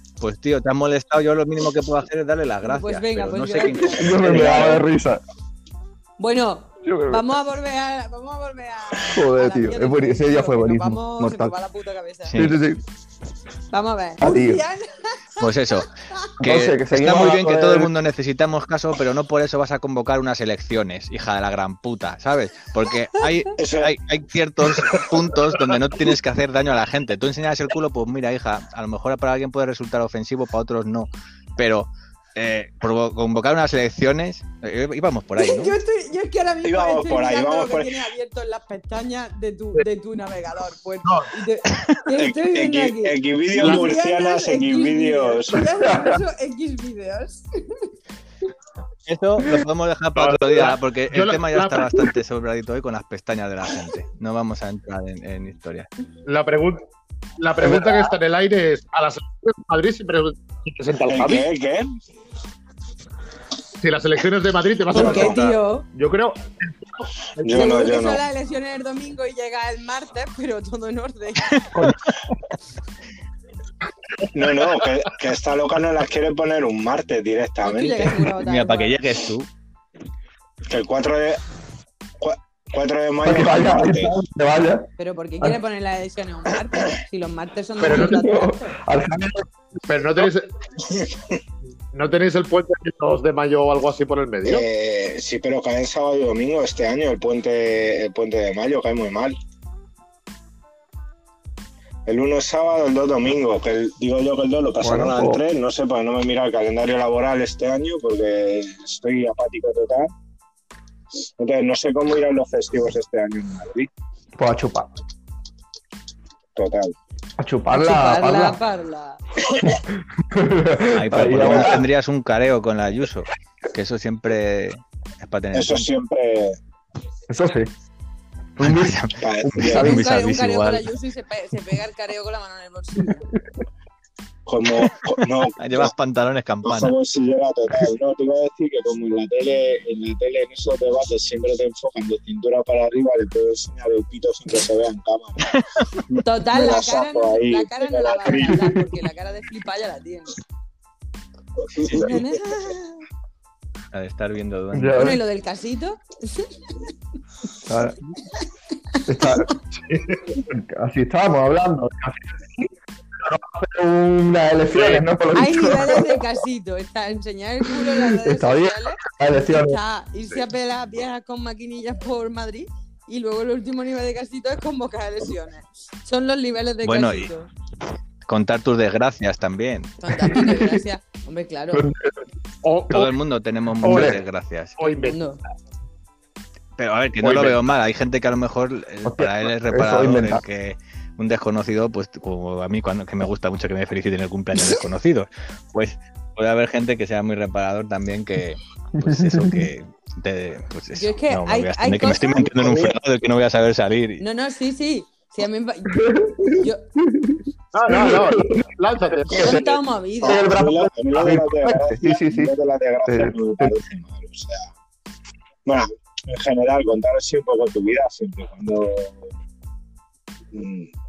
Pues tío, te has molestado, yo lo mínimo que puedo hacer es darle las gracias. Pues venga, pero pues no sé gracias. quién Yo me meaba eh, de risa. Bueno, Yo me- vamos a volver a. Vamos a volver a. Joder, a la tío, mierda, es buenísimo, ese día que fue nos buenísimo, Vamos, se mortal. me va la puta cabeza. Sí. Sí, sí, sí. Vamos a ver. Adiós. Hostia, Pues eso. Que Entonces, que está seguimos muy bien que hablando todo el del- mundo necesitamos caso, pero no por eso vas a convocar unas elecciones, hija de la gran puta, ¿sabes? Porque hay, Eso- hay, hay ciertos puntos donde no tienes que hacer daño a la gente. Tú enseñas el culo, pues mira, hija, a lo mejor para alguien puede resultar ofensivo, para otros no. Pero eh, provo- convocar unas elecciones, eh, íbamos por ahí, ¿no? yo, estoy, yo es que ahora mismo Íbamos estoy por ahí, mirando vamos lo que por ahí. tienes abierto en las pestañas de tu, de tu navegador. Pues, y te- te estoy viendo aquí. Equi- Equivideos Las murcianas, Xvideos. equivideos. Yo uso Xvideos. Eso lo podemos dejar para otro día, porque Yo el la- tema ya la- está bastante sobradito hoy con las pestañas de la gente. No vamos a entrar en, en historia. La, pregun- la pregunta que está en el aire es: ¿a las elecciones de Madrid se pre- se presenta el ¿El Javi? qué? ¿El qué? Si las elecciones de Madrid te vas a ¿Por qué, presentar. tío? Yo creo. Yo Seguro no, que yo son no. las elecciones el domingo y llega el martes, pero todo en orden. No, no, que, que esta loca no las quiere poner un martes Tú directamente. llegas seguro a votar, Mira, para que ¿no? llegues tú. Que el 4 de, cua- 4 de mayo Para que es un vaya, martes. que vaya. Pero ¿por qué quiere poner las elecciones un martes? Si los martes son de Pero no otra- Al Javi- Pero no tenéis. ¿No tenéis el puente del 2 de mayo o algo así por el medio? Eh, sí, pero cae en sábado y domingo este año, el puente, el puente de mayo cae muy mal. El 1 es sábado, el 2 domingo, que el- digo yo que el 2 lo pasaron Bueno, al pues- 3, no sé, para no me mira el calendario laboral este año porque estoy apático total. Entonces no sé cómo irán los festivos este año en Madrid, Pues a chupar. total. A chuparla, Parla, parla. parla. Ahí, pero Ahí por lo ya menos va. tendrías un careo con la Ayuso, que eso siempre es para tener. Eso siempre Eso sí. cae Javi, Un mis careo, un avis careo igual. para Ayuso y se, pe- se pega el careo con la mano en el bolsillo. como... No, Llevas pantalones campana. Ojo bolsillera total. No, te iba a decir que como en la tele, en la tele en esos debates siempre te enfocan de cintura para arriba, le puedo enseñar el pito sin que se vea en cámara. Total, la Me la cara, saco no, ahí, la cara no me la la va a regalar porque la cara de flipa ya la tiene. Bueno, la de estar viendo durante- Ya y ves. lo del casito, Claro. Está- Así estábamos hablando. Unas elecciones, ¿no? Por lo hay visto. niveles de casito. Está enseñar el culo en las redes Está bien. sociales, Las elecciones. está irse a pelar viejas con maquinillas por Madrid y luego el último nivel de casito es convocar elecciones. Son los niveles de Bueno, y- casito. Contar tus desgracias también. Fantástico, gracias. Hombre, claro. O, Todo o, el mundo tenemos Hombre. muchas desgracias. o inventar. No. Pero a ver, que no Hoy lo me- veo mal. Hay gente que a lo mejor eh, Hostia, para él es eso reparador el inventar. que un desconocido, pues como a mí cuando que me gusta mucho que me feliciten el cumpleaños desconocidos, pues puede haber gente que sea muy reparador también que pues eso que te, pues eso, Yo es que no, me hay- voy a estar- hay de que me estoy cosas- metiendo en un fregado del que no voy a saber salir. y- No, no, sí, sí. Sí, a mí me... pa- Yo No, no, no. Lánzate. he contado movidas. Sí, el A brazo. mí la- a mí la de las desgracias- Sí, sí, sí. a mí la de las desgracias no me parece mal, o sea, bueno, en general, contar así un poco tu vida siempre cuando... Mm,